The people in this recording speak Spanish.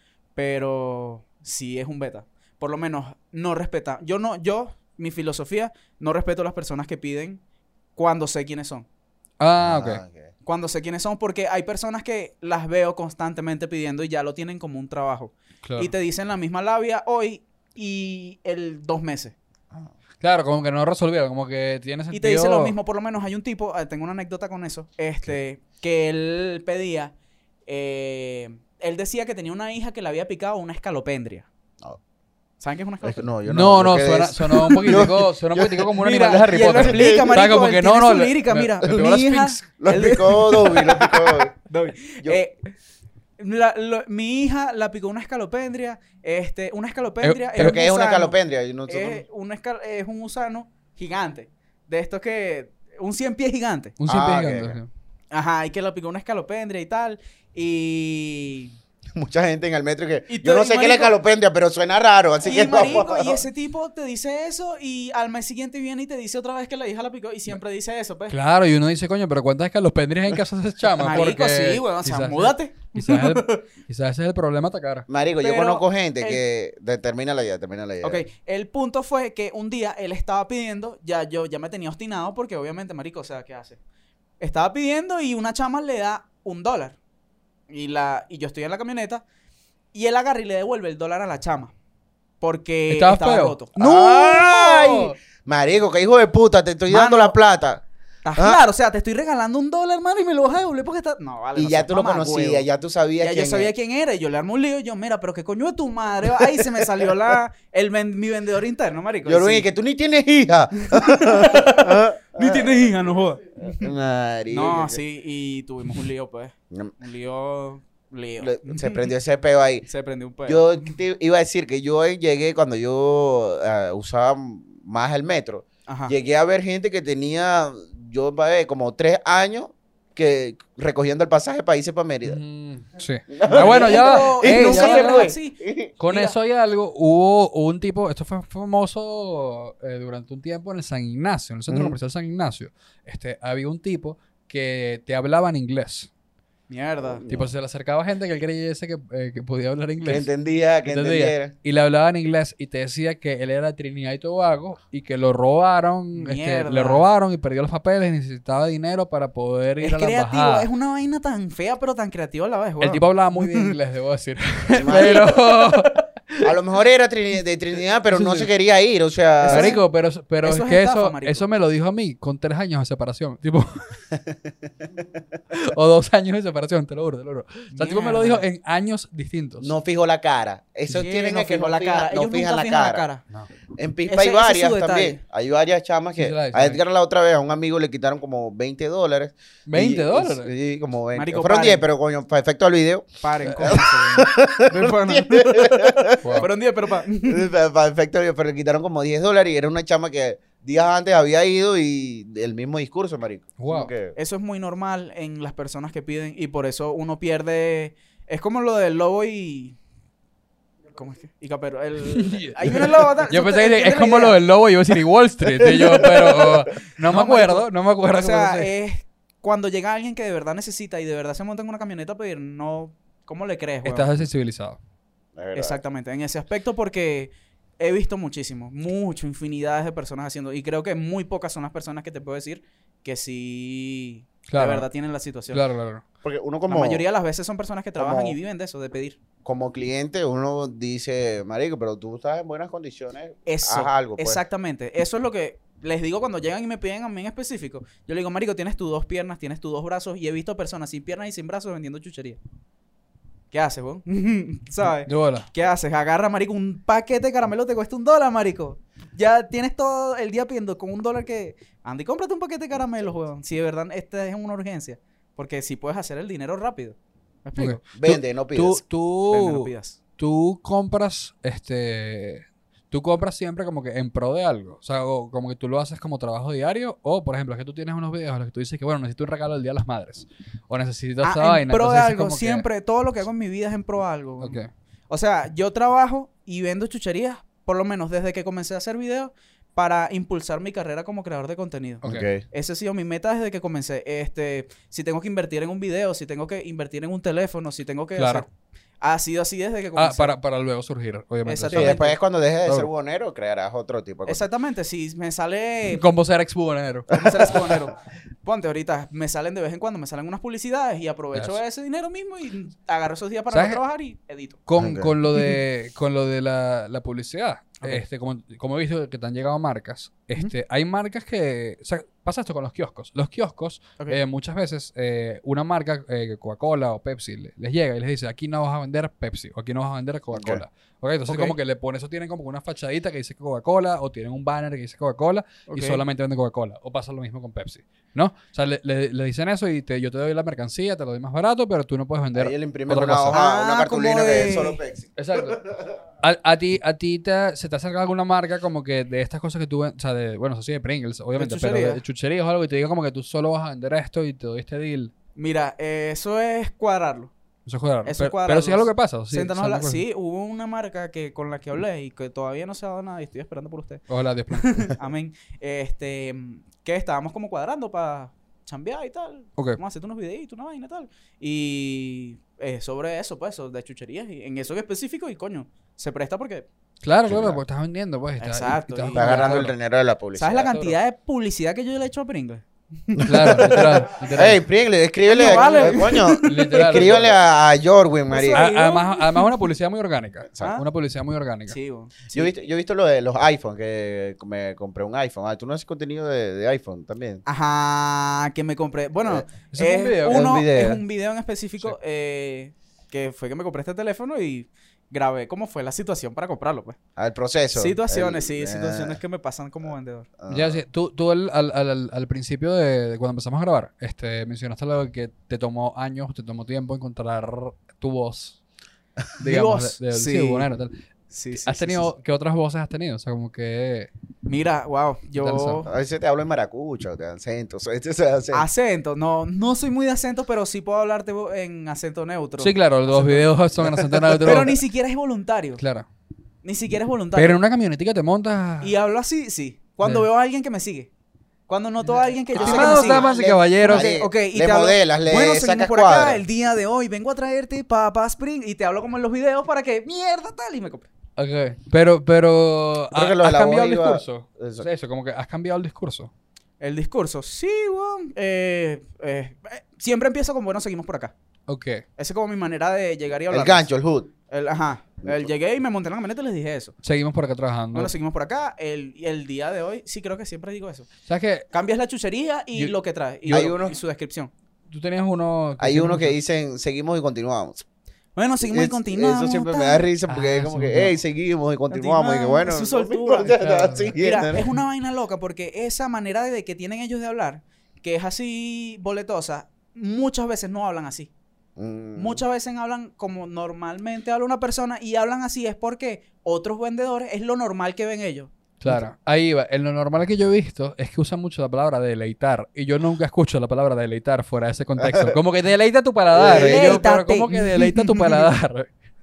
pero sí es un beta. Por lo menos no respeta. Yo no, yo, mi filosofía, no respeto a las personas que piden cuando sé quiénes son. Ah, ok. ok. Cuando sé quiénes son, porque hay personas que las veo constantemente pidiendo y ya lo tienen como un trabajo. Claro. Y te dicen la misma labia hoy y el dos meses. Ah. Claro, como que no resolvieron, como que tiene sentido. Y te dice lo mismo, por lo menos hay un tipo, ah, tengo una anécdota con eso, este, que él pedía, eh, él decía que tenía una hija que le había picado una escalopendria. Ah. No. ¿Saben qué es una Es que escalopendria? no, yo No, no. no, yo quedé- suena, sonó un poquitico, sonó un poquitico como un animal de Harry y él lo Potter. explica, O sea, marico, como él que tiene no, no, su le- lírica, le- mira, le pegó mi la hija, Sphinx. Lo él- picó Dobby, lo picó Dobby. Yo- eh, la- lo- mi hija la picó una escalopendria, este, una escalopendria Eh, es Pero un que es una gusano, calopendria. y nosotros- es, un escal- es un gusano gigante, de estos que, un cien pies gigante. Un simple Ah, ok, gigante. ok. Ajá, y que la picó una escalopendria y tal. Y. Mucha gente en el metro que. Y Yo tú- no y sé qué es la marico- calopendria, pero suena raro, así y, que no. marico, y ese tipo te dice eso, y al mes siguiente viene y te dice otra vez que la hija la picó, y siempre dice eso, pues. Claro, y uno dice, coño, pero ¿cuántas escalopendrias en casa se chama? Marico, Porque sí, weón, o sea, quizás- múdate. Quizás, el- quizás ese es el problema atacar. Marico, yo Pero conozco gente el- que. de- Termina la idea, termina la idea. Ok, el punto fue que un día él estaba pidiendo, ya yo ya me tenía obstinado porque obviamente, marico, o sea, ¿qué hace? Estaba pidiendo y una chama le da un dólar. Y, la, y yo estoy en la camioneta y él agarra y le devuelve el dólar a la chama. Porque ¿Estabas estaba feo? roto. ¡No! ¡Ay! Marico, que hijo de puta, te estoy dando Mano. la plata. Estás Ah. claro, o sea, te estoy regalando un dólar, hermano, y me lo vas a devolver porque está. No, vale. Y no ya seas tú lo mamá, huevo. conocías, ya tú sabías Ya quién yo sabía es. quién era, y yo le armo un lío, y yo, mira, pero qué coño de tu madre. va? Ahí se me salió la, el ven- mi vendedor interno, marico. Yo lo Y sí. dije que tú ni tienes hija. Ah. Ni tienes hija, no jodas. Marico. No, sí, y tuvimos un lío, pues. No, Un lío Lío. le- se prendió ese peo ahí. Se prendió un pedo. Yo te iba a decir que yo llegué cuando yo ah, usaba más el metro. Ajá. Llegué a ver gente que tenía, yo pa' ver, como tres años que recogiendo el pasaje para irse para Mérida. Mm, sí. Ah, bueno, ya. No, Y ey, nunca ya se va. fue. Sí. Con Mira. eso hay algo. Hubo un tipo, esto fue famoso eh, durante un tiempo en el San Ignacio, en el centro Ujú. comercial San Ignacio. Este, había un tipo que te hablaba en inglés. Mierda. Tipo, se le acercaba gente que él creyese que, eh, que podía hablar Que inglés. entendía, que Entendía. entendiera. Y le hablaba en inglés y te decía que él era de Trinidad y Tobago y que lo robaron, este, Mierda. le robaron y perdió los papeles y necesitaba dinero para poder ir Es a la creativo, embajada. es una vaina tan fea, pero tan creativa a la vez, El weón. tipo hablaba muy bien inglés, debo decir. Marico, Pero, A lo mejor era Trini- de Trinidad, pero Sí, no sí. se quería ir, o sea... marico, pero, pero eso es es que estafa, eso, marico. eso me lo dijo a mí con tres años de separación. Tipo, o dos años de separación, te lo juro, te lo juro. O sea, el tipo me lo dijo Mierda. en años distintos. No fijó la cara. Eso Sí, tienen no que que fijó no la fija- cara. no Ellos fijan nunca la fijan cara. No. En Ese- Pispa hay ese es su varias también. detalle. Hay varias chamas Sí, que... se la hizo, A sí. Edgar la otra vez a un amigo le quitaron como 20 dólares. ¿20 Y- dólares? Sí, como 20. Marico, Fueron paren. 10, pero coño, para efecto al video. Paren, cójanse, weón. De pana. Wow. Fueron 10, pero pa. para para efecto al video, pero le quitaron como 10 dólares y era una chama que días antes había ido y el mismo discurso, marico. Wow. Como que- Eso es muy normal en las personas que piden y por eso uno pierde. Es como lo del lobo y. ¿Cómo es que? Y capero. El... Ahí viene el lobo. tal. Yo Eso pensé te- que entiende es la como idea. lo del lobo, y iba a decir y Wall Street, y yo, pero uh, no, me No, acuerdo, marico. no me acuerdo. O sea, eh, cómo se- es cuando llega alguien que de verdad necesita y de verdad se monta en una camioneta a pedir, no. ¿Cómo le crees, weón? Estás desensibilizado. La verdad. Exactamente, en ese aspecto porque he visto muchísimo, mucho, infinidades de personas haciendo y creo que muy pocas son las personas que te puedo decir que sí Claro. de verdad tienen la situación. Claro, claro. Porque uno La como, mayoría de las veces son personas que trabajan como- y viven de eso, de pedir. como cliente, uno dice, marico, pero tú estás en buenas condiciones. Eso. Haz algo, pues. Exactamente, eso es lo que les digo cuando llegan y me piden a mí en específico. Yo le digo, Marico, tienes tus dos piernas, tienes tus dos brazos y he visto personas sin piernas y sin brazos vendiendo chuchería. ¿Qué haces, vos? ¿Sabes? De bola. ¿Qué haces? Agarra, marico, un paquete de caramelo te cuesta un dólar, marico. Ya tienes todo el día pidiendo con un dólar que... Andy, cómprate un paquete de caramelos, weón. Si de verdad esta es una urgencia. Porque si puedes hacer el dinero rápido. ¿Me explico? Ok. Uh. Vende, no pides. Tú, Vende, no tú, pidas. tú compras, este, tú compras siempre como que en pro de algo. O sea, o como que tú lo haces como trabajo diario. O, por ejemplo, es que tú tienes unos videos en los que tú dices que, bueno, necesito un regalo el Día de las Madres. O necesito esa Ah, en vaina. pro de Entonces dices algo. como que- Siempre, todo lo que hago en mi vida es en pro de algo. weón. Ok. O sea, yo trabajo y vendo chucherías, por lo menos desde que comencé a hacer videos, para impulsar mi carrera como creador de contenido. ok. Ok. Esa ha sido mi meta desde que comencé. Este, si tengo que invertir en un video, si tengo que invertir en un teléfono, si tengo que Claro. hacer- ha sido así desde que Ah, comencé. para, para luego surgir, obviamente. Sí, Exactamente. después cuando dejes de Claro. ser buhonero, crearás otro tipo de cosas. Exactamente, si me sale Con vos era ex buhonero. ¿cómo se les pone, bro? Ponte ahorita, me salen de vez en cuando, me salen unas publicidades y aprovecho Eso. ese dinero mismo y agarro esos días para ¿Sabes? no trabajar y edito. con, Ok. con lo de con lo de la, la publicidad Ok. este como, como he visto que te han llegado marcas este hay marcas que o sea, pasa esto con los kioscos los kioscos Ok. eh, muchas veces eh, una marca eh, Coca-Cola o Pepsi le- les llega y les dice aquí no vas a vender Pepsi o aquí no vas a vender Coca-Cola Ok, entonces Ok. como que le ponen eso tienen como una fachadita que dice Coca-Cola o tienen un banner que dice Coca-Cola y Ok. solamente venden Coca-Cola o pasa lo mismo con Pepsi ¿no? o sea le, le- le dicen eso y te, yo te doy la mercancía te lo doy más barato pero tú no puedes vender Ahí él imprime otra una cosa. hoja, una Ah, como cartulina que de- es solo Pepsi. Exacto. A, a ti, a ti te, se te acerca alguna marca como que de estas cosas que tú, ven- o sea, de, bueno, eso sí, de Pringles, obviamente, pero de, chucherías. de chucherías o algo, y te diga como que tú solo vas a vender esto y te doy este deal. Mira, eh, eso es cuadrarlo. Eso es cuadrado. Eso es pero, cuadrado. pero sí es algo que pasa. Sí, Séntanos o a sea, la- no me sí, hubo una marca que con la que hablé y que todavía no se ha dado nada y estoy esperando por usted. acuerdo. Ojalá, Dios plan. Amén. Este, que estábamos como cuadrando para chambear y tal. Ok. Vamos a hacerte unos videitos, una vaina y tal. Y eh, sobre eso, pues, eso de chucherías. Y en eso en específico, y coño, se presta porque. Claro, Sí, claro, claro. porque estás vendiendo, pues. y estás- Exacto, y estás- y- Está agarrando el dinero de la publicidad. ¿Sabes la claro. cantidad de publicidad que yo le he hecho a Pringles? Claro, literal. literal. Ey, Pringle, escríbele, eh, Coño, vale. coño, Literal. escríbele a, a Jorwin, marico. A- además, además, una publicidad muy orgánica. Exacto. Una publicidad muy orgánica. Sí, weón. Ah, Yo he visto, yo he visto lo de los iPhone, que me compré un iPhone. Ah, tú no haces contenido de, de iPhone también. Ajá, que me compré. Bueno, Eh, Eso fue un video. uno- Es un video. es un video en específico eh, que fue que me compré este teléfono y grabé cómo fue la situación para comprarlo, pues. Al Ah, proceso. situaciones, sí, El- situaciones eh, que me pasan como vendedor. ah. Ya, sí, tú, tú al, al- al- al principio de, de cuando empezamos a grabar, este, mencionaste algo que te tomó años, te tomó tiempo encontrar tu voz. Mi voz, de- de- sí. bueno, tal. Sí, sí, ¿Has sí, tenido, sí, qué otras voces has tenido? O sea, como que... sí. Mira, wow, tal yo son? A veces te hablo en maracucho, te acento. o sea, este es acento. Ah, acento, no no soy muy de acento, pero sí puedo hablarte vo- en acento neutro. sí, claro, los videos son en acento neutro. Pero ni siquiera es voluntario. Claro. Ni siquiera es voluntario. Pero en una camionetica te montas... Y hablo así, sí. Cuando Ya. veo a alguien que me sigue. Cuando noto a alguien que yo sé que me Estimados sigue. damas y Le- caballeros... le- Ok, y le te hablo- modelas, le bueno, sacas seguimos por cuadro. acá el día de hoy. Vengo a traerte Papa Spring y te hablo como en los videos para que mierda tal y me compre. Ok, pero, pero... Creo que ¿ha- lo de ¿Has la cambiado el voz iba- discurso? Eso. O sea, eso, como que has cambiado el discurso. El discurso, sí, weón. eh, eh, eh, siempre empiezo con bueno, seguimos por acá. Ok. Esa es como mi manera de llegar y hablar. El gancho, el hood. El- ajá. El llegué y me monté en la camioneta y les dije eso. Seguimos por acá trabajando. Bueno, seguimos por acá. El, y el día de hoy, sí creo que siempre digo eso. ¿Sabes qué? Cambias la chuchería y Yo- lo que trae. Y, hay lo- uno- y su descripción. Tú tenías uno... Hay uno que dice dicen, seguimos y continuamos. Bueno, seguimos Es- y continuamos. Eso siempre me tal. da risa porque Ah, es como sí, que, claro. hey, seguimos y continuamos. Y que bueno, Continuamos, es su no me soltura. importa, Claro. sí, Mira, ¿no? es una vaina loca porque esa manera de que tienen ellos de hablar, que es así boletosa, muchas veces no hablan así. Mm. Muchas veces hablan como normalmente habla una persona y hablan así es porque otros vendedores es lo normal que ven ellos. Claro, ahí va. En lo normal que yo he visto es que usan mucho la palabra deleitar. Y yo nunca escucho la palabra deleitar fuera de ese contexto. Como que deleita tu paladar. Y yo, pero Deleítate. ¿cómo que deleita tu paladar?